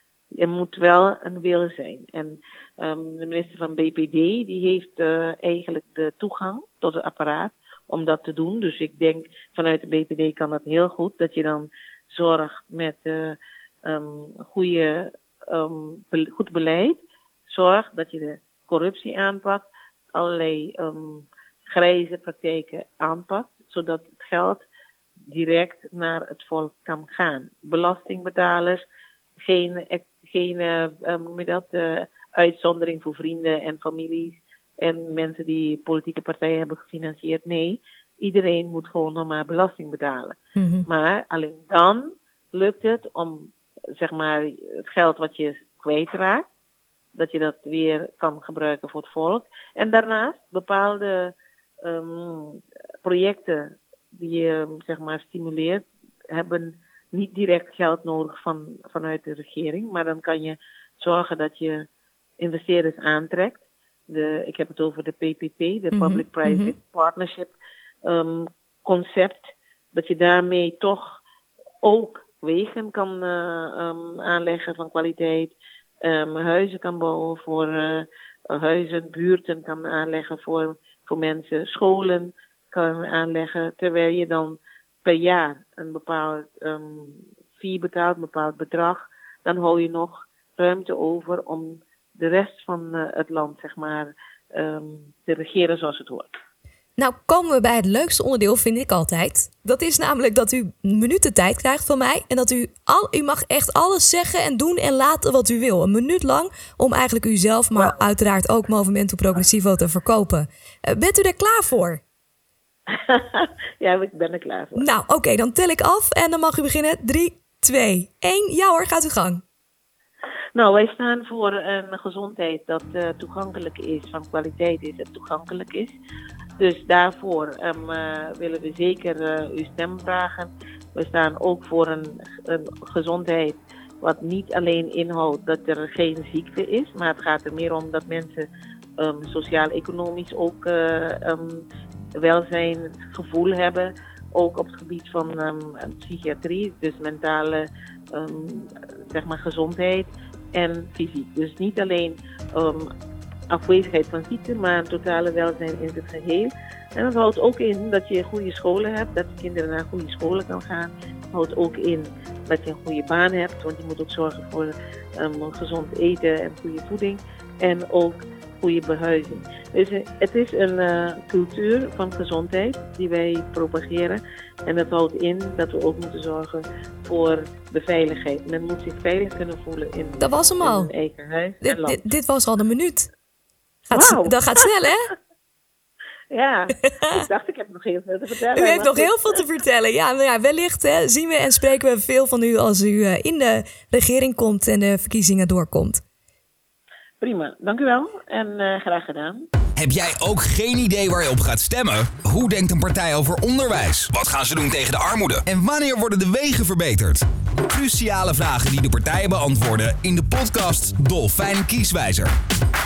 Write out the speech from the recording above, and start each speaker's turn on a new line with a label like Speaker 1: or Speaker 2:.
Speaker 1: Er moet wel een wil zijn. En um, de minister van BPD die heeft uh, eigenlijk de toegang tot het apparaat om dat te doen. Dus ik denk vanuit de BPD kan dat heel goed. Dat je dan zorgt met uh, um, goede, um, be goed beleid. Zorg dat je de corruptie aanpakt, allerlei um, grijze praktijken aanpakt, zodat het geld direct naar het volk kan gaan. Belastingbetalers, geen, geen uh, dat, uh, uitzondering voor vrienden en families en mensen die politieke partijen hebben gefinancierd. Nee, iedereen moet gewoon normaal belasting betalen.
Speaker 2: Mm-hmm.
Speaker 1: Maar alleen dan lukt het om zeg maar, het geld wat je kwijtraakt, dat je dat weer kan gebruiken voor het volk. En daarnaast bepaalde um, projecten die je zeg maar stimuleert, hebben niet direct geld nodig van, vanuit de regering, maar dan kan je zorgen dat je investeerders aantrekt. De, ik heb het over de PPP, de
Speaker 2: Mhm,
Speaker 1: Public-Private
Speaker 2: mhm.
Speaker 1: Partnership um, concept. Dat je daarmee toch ook wegen kan uh, um, aanleggen van kwaliteit um, huizen kan bouwen voor uh, huizen, buurten kan aanleggen voor, voor mensen, scholen kan aanleggen, terwijl je dan per jaar een bepaald um, fee betaalt, een bepaald bedrag, dan hou je nog ruimte over om de rest van uh, het land, zeg maar, um, te regeren zoals het hoort.
Speaker 2: Nou komen we bij het leukste onderdeel, vind ik altijd. Dat is namelijk dat u minuten tijd krijgt van mij. En dat u al, u mag echt alles zeggen en doen en laten wat u wil. Een minuut lang om eigenlijk uzelf, maar uiteraard ook Movimento Progressivo te verkopen. Uh, bent u er klaar voor?
Speaker 1: ja, ik ben er klaar voor.
Speaker 2: Nou, oké, dan tel ik af en dan mag u beginnen. 3, 2, 1. Ja hoor, gaat uw gang.
Speaker 1: Nou, wij staan voor een gezondheid dat uh, toegankelijk is, van kwaliteit is en toegankelijk is. Dus daarvoor um, uh, willen we zeker uh, uw stem vragen. We staan ook voor een, een, gezondheid wat niet alleen inhoudt dat er geen ziekte is, maar het gaat er meer om dat mensen um, sociaal-economisch ook um, welzijn, gevoel hebben. Ook op het gebied van psychiatrie, dus mentale zeg maar gezondheid. En fysiek. Dus niet alleen um, afwezigheid van ziekte, maar totale welzijn in het geheel. En dat houdt ook in dat je goede scholen hebt, dat je kinderen naar goede scholen kan gaan. Het houdt ook in dat je een goede baan hebt, want je moet ook zorgen voor um, gezond eten en goede voeding. En ook goede behuizing. Dus eh, het is een uh, cultuur van gezondheid die wij propageren. En dat houdt in dat we ook moeten zorgen voor de veiligheid. Men moet zich veilig kunnen voelen in,
Speaker 2: dat was hem al.
Speaker 1: eigen huis
Speaker 2: dit, was al de minuut. Gaat,
Speaker 1: Wow.
Speaker 2: Dat gaat snel, hè?
Speaker 1: Ja, ik dacht ik heb nog heel veel te vertellen.
Speaker 2: U heeft nog heel veel te vertellen. Ja, nou ja wellicht hè, zien we en spreken we veel van u als u uh, in de regering komt en de verkiezingen doorkomt.
Speaker 1: Prima, dank u wel en uh, graag gedaan.
Speaker 3: Heb jij ook geen idee waar je op gaat stemmen? Hoe denkt een partij over onderwijs? Wat gaan ze doen tegen de armoede? En wanneer worden de wegen verbeterd? Cruciale vragen die de partijen beantwoorden in de podcast Dolfijn Kieswijzer.